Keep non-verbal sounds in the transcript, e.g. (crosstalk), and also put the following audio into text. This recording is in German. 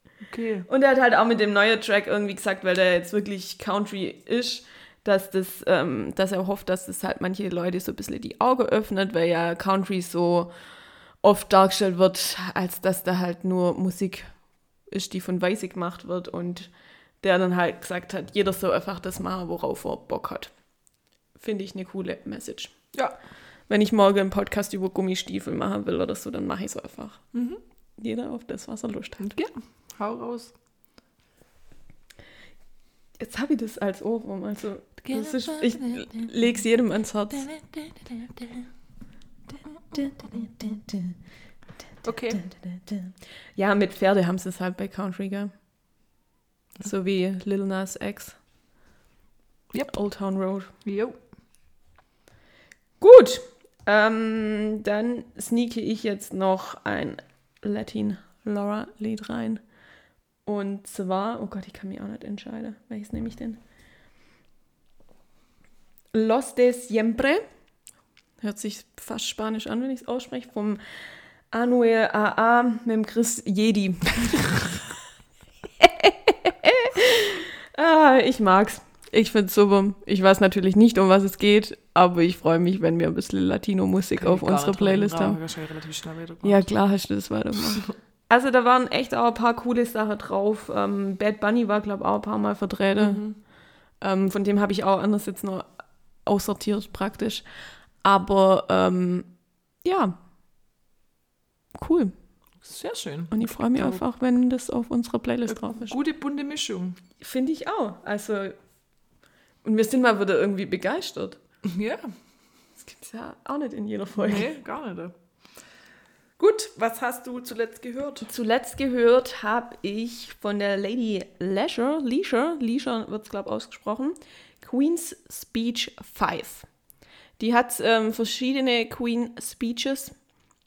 Okay. Und er hat halt auch mit dem neuen Track irgendwie gesagt, weil der jetzt wirklich Country ist, dass, das, ähm, dass er hofft, dass das halt manche Leute so ein bisschen die Augen öffnet, weil ja Country so oft dargestellt wird, als dass da halt nur Musik ist, die von Weiße gemacht wird und der dann halt gesagt hat, jeder soll einfach das machen, worauf er Bock hat. Finde ich eine coole Message. Ja. Wenn ich morgen einen Podcast über Gummistiefel machen will oder so, dann mache ich es einfach. Jeder auf das, was er Lust hat. Ja. Hau raus. Jetzt habe ich das als Ohrwurm. Also, das ist, ich lege es jedem ans Herz. Okay. Ja, mit Pferde haben sie es halt bei Country, gell? So wie Lil Nas X. Yep. Old Town Road. Jo. Gut, ähm, dann sneake ich jetzt noch ein Latin Laura Lied rein. Und zwar, oh Gott, ich kann mich auch nicht entscheiden. Welches nehme ich denn? Los de Siempre. Hört sich fast spanisch an, wenn ich es ausspreche. Vom Anuel AA mit dem Chris Jedi. (laughs) Ah, ich mag's. Ich find's super. Ich weiß natürlich nicht, um was es geht, aber ich freue mich, wenn wir ein bisschen Latino-Musik auf unserer Playlist haben. relativ schnell wieder Ja, klar hast du das weitergemacht. (laughs) Also da waren echt auch ein paar coole Sachen drauf. Ähm, Bad Bunny war, glaube ich, auch ein paar Mal vertreten. Ähm, von dem habe ich auch anders jetzt noch aussortiert praktisch. Aber ähm, ja, cool. Sehr schön. Und ich freue mich einfach, wenn das auf unserer Playlist drauf ist. Gute bunte Mischung. (laughs) Finde ich auch. Also, und wir sind mal wieder irgendwie begeistert. Ja. Das gibt es ja auch nicht in jeder Folge. Nee, gar nicht. Gut, was hast du zuletzt gehört? Zuletzt gehört habe ich von der Lady Leisure, Leisure, Leisure wird es, glaube ich, ausgesprochen, Queen's Speech 5. Die hat ähm, verschiedene Queen Speeches.